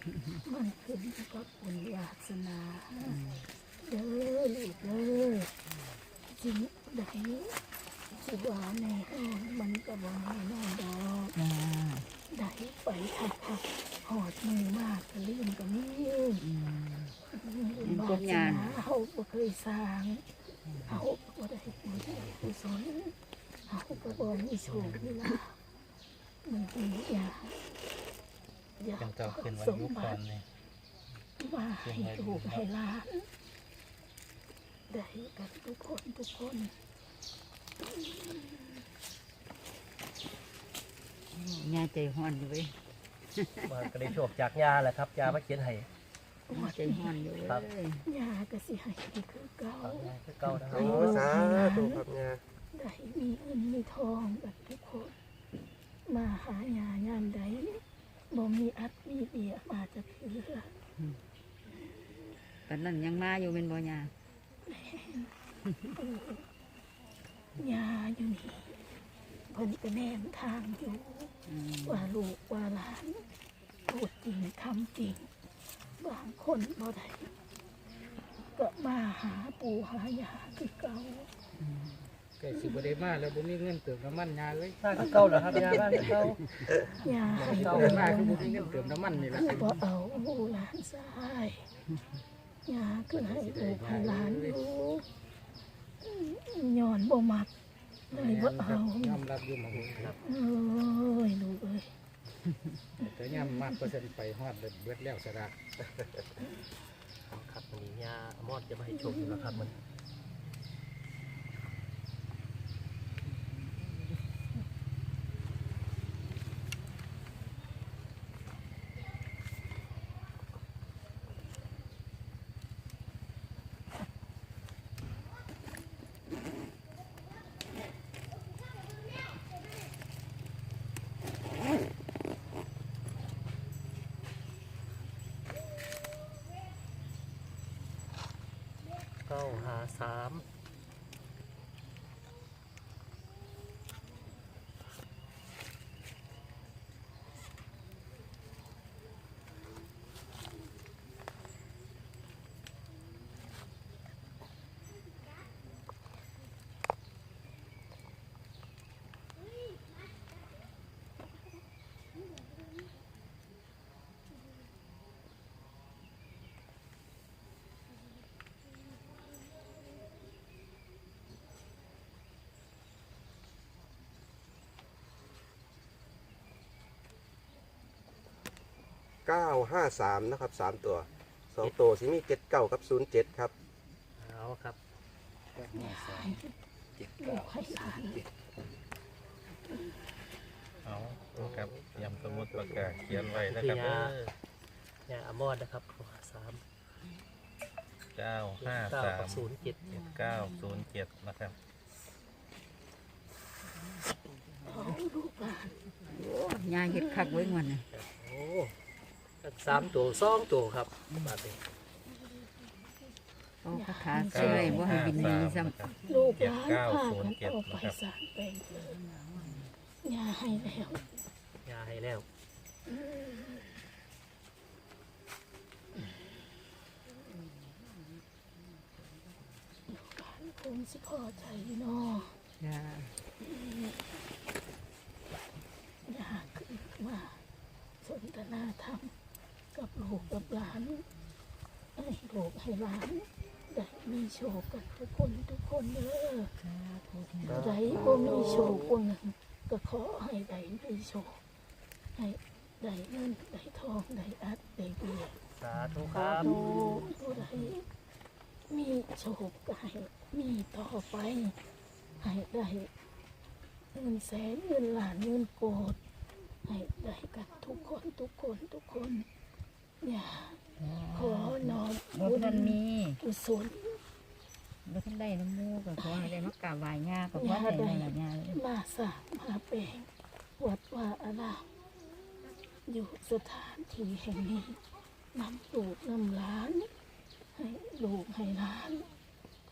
มันขึ้นอยู่กับบุญวาสนา เด้อลูกเด้อจริงใดสิว่าแน่นอนมันก็บ่แน่นอนดอกได้ไปทักทักหอดมือมากก็ลืมก็มีบาสนาเขาบ่เคยสร้างเขาก็ได้บุญได้กุศลเขาก็บ่มีโชคนี่ล่ะมันดีอย่าอย่าจังเจ้าขึ้นวันสมยุคบัก่อนติเลยมาให้ลูกให้หลาน ได้กันทุกคนทุกคนยาใจห้อนอยู่เว้ยมาก็ได้โชคจากยาแหละครับยามาเขียนให้ใจห้อนอยู่เว้ยครับยาก็สิให้ดีคือเก่าครับยาคือเก่านะครัโอ้บสาธุครับยาได้มีเงินมีทองแบบทุกคน มาหายายามใดบ่มีอัดมีเดียมาจะเถือ ตอนนั้นยังมาอยู่เป็นบ่ยา ยาอยู่นี่เพิ่นก็แนมทางอยู่อืมว่าลูกว่าหลานพูดจริงทำจริง บางคนบ่ได้ก็มาหาปู่หายาคือเก่าไก่สิบได้มาแล้วบ่มีเงินเติมน้ำมันยาเลยบ้านคือเก่าเหรอครับยาบ้านคือเก่ายาให้เติบ่มมาคือบ่มีเงินเติมน้ำมันนี่แหละบ่เอาลูกหลานซ้าย ยาก็ให้ลูกให้หลานอยู่ย้อนบ่มักเลยบ่เอายอมรับอยู่หมองนี้ครับเอ้ยลูกเอ้ยแต่ยามมากก็จะไปฮอดเลยเบิดแล้วสระครับวันนี้ยามอดจะมาให้ชมอยู่แล้วครับมัน ก้าหาสาม เก้าห้าสามนะครับสามตัวสองตัวสิมีเจ็ดเก้ากับศูนย์เจ็ดครับ เอาครับลูกให้หลานเอาครับยำสมุดปากกาเขียนไว้นะที่ครับยาญาอมอดนะครับสามเก้าห้าเก้าสากัมบศูนย์เจ็ดเจ็ดเก้าศูนย์เจ็ดนะครับขอลูกหลานยาเฮ็ดคักไว้งวนน่ะโอ้ สามตัวสองตัวครับบาทนี้เอาคาถาช่วยบ่ให้บินหนีซ้ำนะครับลูกหลานพากันเอาไปสารแปลงยาให้แล้วยาให้แล้วคงสิพอใจเนาะจ้าอยากขึ้นมาสนทนาธรรมกับ ลูกกับหลานให้ลูกให้หลานได้มีโชคกันทุกคนทุกคนเด้อได้บ่มีโชคคนหนึ่งก็ขอให้ได้มีโชคให้ได้เงินได้ทองได้อัดได้เบียร์สาธุครับลูกผู้ใดมีโชคก็ให้มีต่อไปให้ได้เงินแสนเงินล้านเงินโกดให้ได้กันทุกคนทุกคนทุกคน อย่าขอน้อมบ่บุญทันมีกุศลบ่ทันได้น้ำมูกก็ขอให้ได้มากราบไหว้ย่าก็พอได้นั่นล่ะย่าเอ้ยมาสร้างมาแปลงวัดว่าอารามอยู่สถานที่แห่งนี้นำลูกนำหลาน ให้ลูกให้หลาน